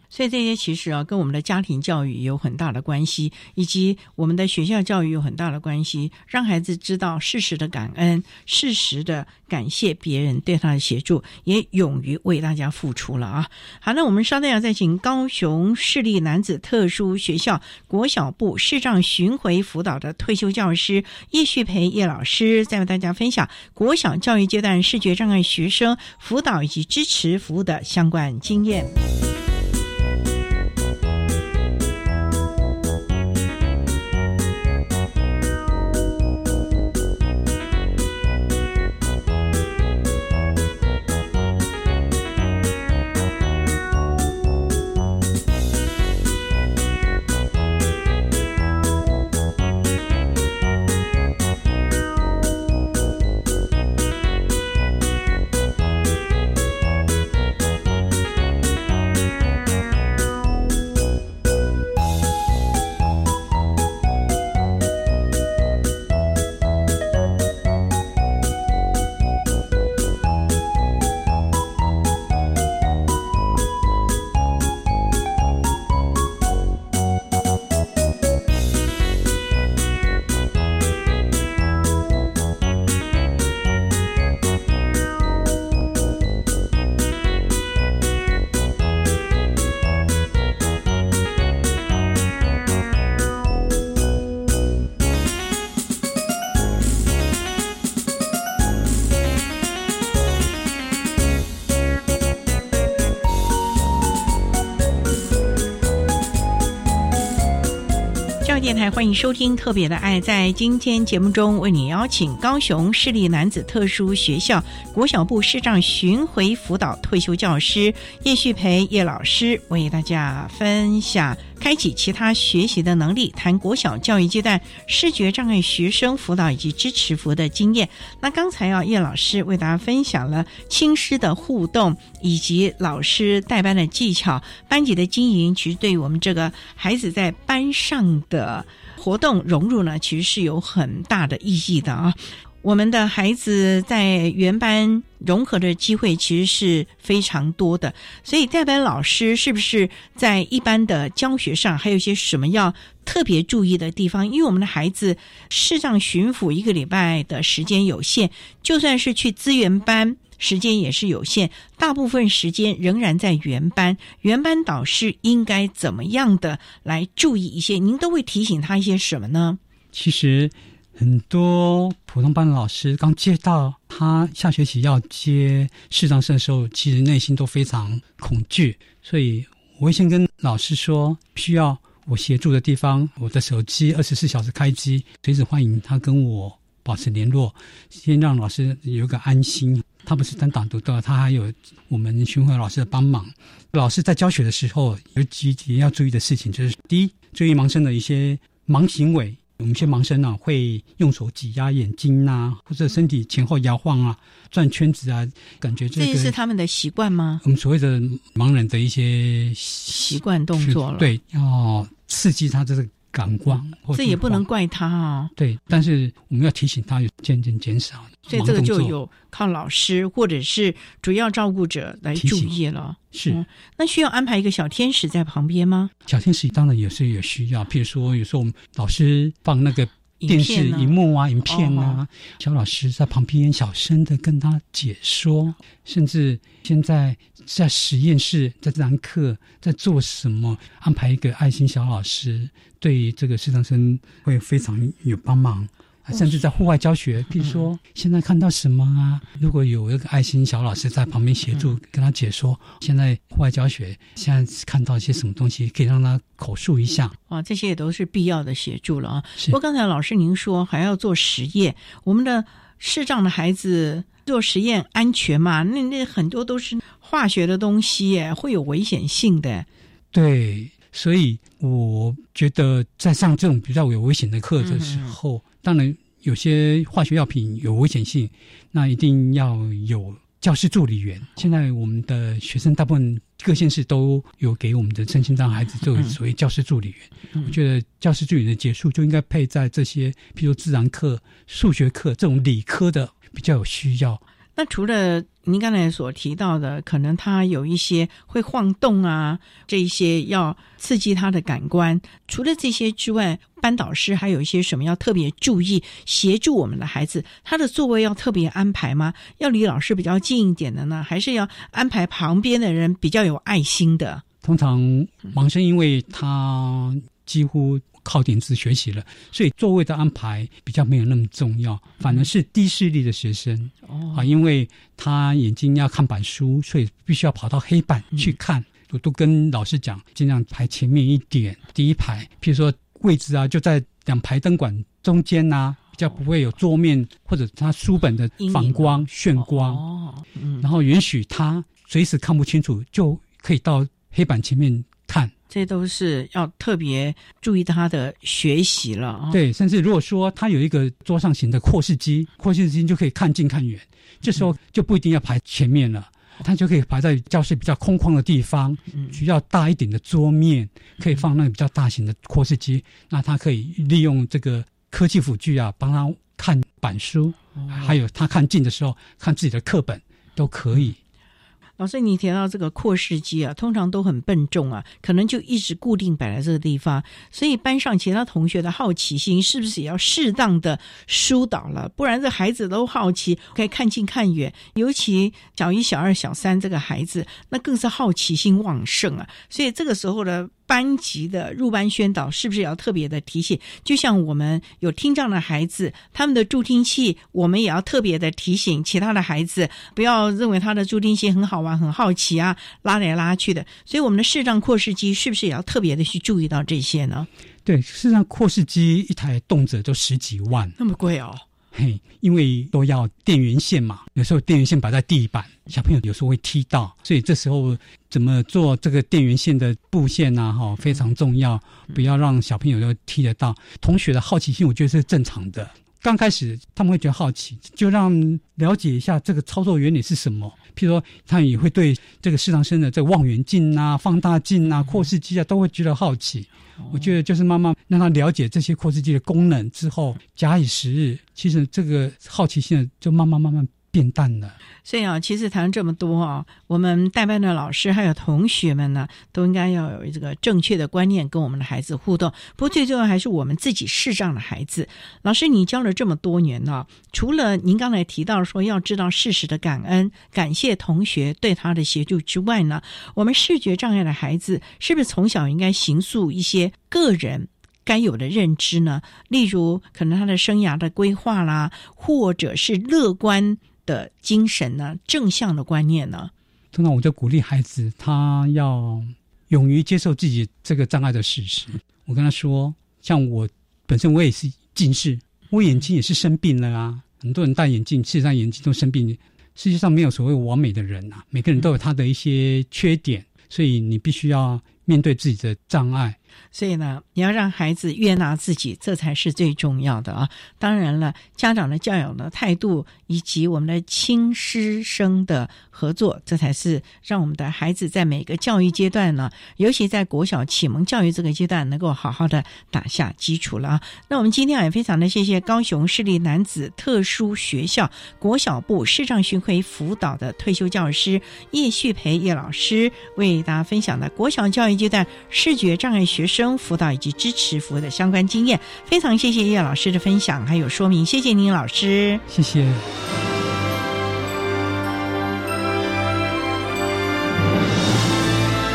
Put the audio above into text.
所以这些其实啊，跟我们的家庭教育有很大的关系，以及我们的学校教育有很大的关系。让孩子知道适时的感恩，适时的感谢别人对他的协助，也勇于为大家付出了啊。好，那我们稍待要再请高雄市立男子特殊学校国小部视障巡回辅导的退休教师叶旭培叶老师，再为大家分享国小教育阶段视觉障碍学生辅导以及支持服务的相关经验。电台欢迎收听《特别的爱》。在今天节目中，为你邀请高雄市立男子特殊学校国小部视障巡回辅导退休教师叶旭培叶老师，为大家分享开启其他学习的能力，谈国小教育阶段视觉障碍学生辅导以及支持服务的经验。那刚才啊，叶老师为大家分享了亲师的互动以及老师带班的技巧，班级的经营，其实对于我们这个孩子在班上的。活动融入呢，其实是有很大的意义的啊。我们的孩子在原班融合的机会其实是非常多的，所以代班老师是不是在一般的教学上还有一些什么要特别注意的地方？因为我们的孩子视障巡抚一个礼拜的时间有限，就算是去资源班。时间也是有限，大部分时间仍然在原班。原班导师应该怎么样的来注意一些？您都会提醒他一些什么呢？其实很多普通班的老师刚接到他下学期要接视障生的时候，其实内心都非常恐惧。所以我会先跟老师说，需要我协助的地方，我的手机二十四小时开机，随时欢迎他跟我保持联络，先让老师有个安心。他不是单打独斗，他还有我们巡回老师的帮忙。老师在教学的时候有几点要注意的事情，就是第一，注意盲生的一些盲行为。我们一些盲生呢，会用手挤压眼睛啊，或者身体前后摇晃啊、转圈子啊，感觉这个是他们的习惯吗？我们所谓的盲人的一些习惯动作了，对，要刺激他这个。感光，这也不能怪他啊。对，但是我们要提醒他有，渐渐减少。所以这个就有靠老师或者是主要照顾者来注意了。是，那需要安排一个小天使在旁边吗？小天使当然也是有需要，譬如说有时候我们老师放那个。电视荧幕啊，影片啊，小老师在旁边小声的跟他解说，甚至现在在实验室在这堂课，在做什么，安排一个爱心小老师，对这个视障生会非常有帮忙。甚至在户外教学，比如说现在看到什么啊？如果有一个爱心小老师在旁边协助跟他解说，现在户外教学现在看到一些什么东西，可以让他口述一下啊，这些也都是必要的协助了啊。不过刚才老师您说还要做实验，我们的视障的孩子做实验安全嘛？那那很多都是化学的东西，耶，会有危险性的。对，所以我觉得在上这种比较有危险的课的时候。当然有些化学药品有危险性，那一定要有教师助理员。现在我们的学生大部分各县市都有给我们的身心障碍孩子做所谓教师助理员。我觉得教师助理的结束就应该配在这些，譬如自然课、数学课这种理科的比较有需要。那除了您刚才所提到的，可能他有一些会晃动啊，这一些要刺激他的感官。除了这些之外，班导师还有一些什么要特别注意，协助我们的孩子？他的座位要特别安排吗？要离老师比较近一点的呢，还是要安排旁边的人比较有爱心的？通常盲生，因为他几乎。靠点字学习了，所以座位的安排比较没有那么重要，反而是低视力的学生啊，因为他眼睛要看板书，所以必须要跑到黑板去看。我都跟老师讲，尽量排前面一点，第一排，譬如说位置啊，就在两排灯管中间呐，比较不会有桌面或者他书本的反光、眩光。哦，然后允许他随时看不清楚，就可以到黑板前面看。这都是要特别注意他的学习了啊！对，甚至如果说他有一个桌上型的扩视机，扩视机就可以看近看远，这时候就不一定要排前面了，他就可以排在教室比较空旷的地方，需要大一点的桌面，可以放那个比较大型的扩视机，那他可以利用这个科技辅具啊，帮他看板书，还有他看近的时候看自己的课本都可以。老师，你提到这个扩视机啊，通常都很笨重啊，可能就一直固定摆在这个地方，所以班上其他同学的好奇心是不是也要适当的疏导了？不然这孩子都好奇，可以看近看远，尤其小一、小二、小三这个孩子，那更是好奇心旺盛啊，所以这个时候呢。班级的入班宣导是不是也要特别的提醒？就像我们有听障的孩子，他们的助听器，我们也要特别的提醒其他的孩子，不要认为他的助听器很好玩、很好奇啊，拉来拉去的。所以我们的视障扩视机是不是也要特别的去注意到这些呢？对，视障扩视机一台动辄都十几万，那么贵哦。嘿，因为都要电源线嘛，有时候电源线摆在地板，小朋友有时候会踢到，所以这时候怎么做这个电源线的布线啊？哈，非常重要，不要让小朋友都踢得到。同学的好奇心，我觉得是正常的。刚开始他们会觉得好奇，就让了解一下这个操作原理是什么。譬如说，他也会对这个市场生的这望远镜啊、放大镜啊、扩视机啊，都会觉得好奇。我觉得就是慢慢让他了解这些扩视机的功能之后，假以时日，其实这个好奇心就慢慢慢慢。变淡了，所以啊，其实谈这么多啊，我们代班的老师还有同学们呢，都应该要有这个正确的观念跟我们的孩子互动。不过最重要还是我们自己视障的孩子。老师，你教了这么多年了，除了您刚才提到说要知道事实的感恩，感谢同学对他的协助之外呢，我们视觉障碍的孩子是不是从小应该形塑一些个人该有的认知呢？例如，可能他的生涯的规划啦，或者是乐观。的精神呢？正向的观念呢？通常我就鼓励孩子，他要勇于接受自己这个障碍的事实。我跟他说，像我本身我也是近视，我眼睛也是生病了啊。很多人戴眼镜，事实上眼睛都生病。世界上没有所谓完美的人啊，每个人都有他的一些缺点，所以你必须要面对自己的障碍。所以呢，你要让孩子悦纳自己，这才是最重要的啊！当然了，家长的教养的态度，以及我们的亲师生的合作，这才是让我们的孩子在每个教育阶段呢，尤其在国小启蒙教育这个阶段，能够好好的打下基础了啊！那我们今天也非常的谢谢高雄市立男子特殊学校国小部视障巡回辅导的退休教师叶旭培叶老师，为大家分享的国小教育阶段视觉障碍学。生辅导以及支持服务的相关经验，非常谢谢叶老师的分享还有说明，谢谢您老师，谢谢。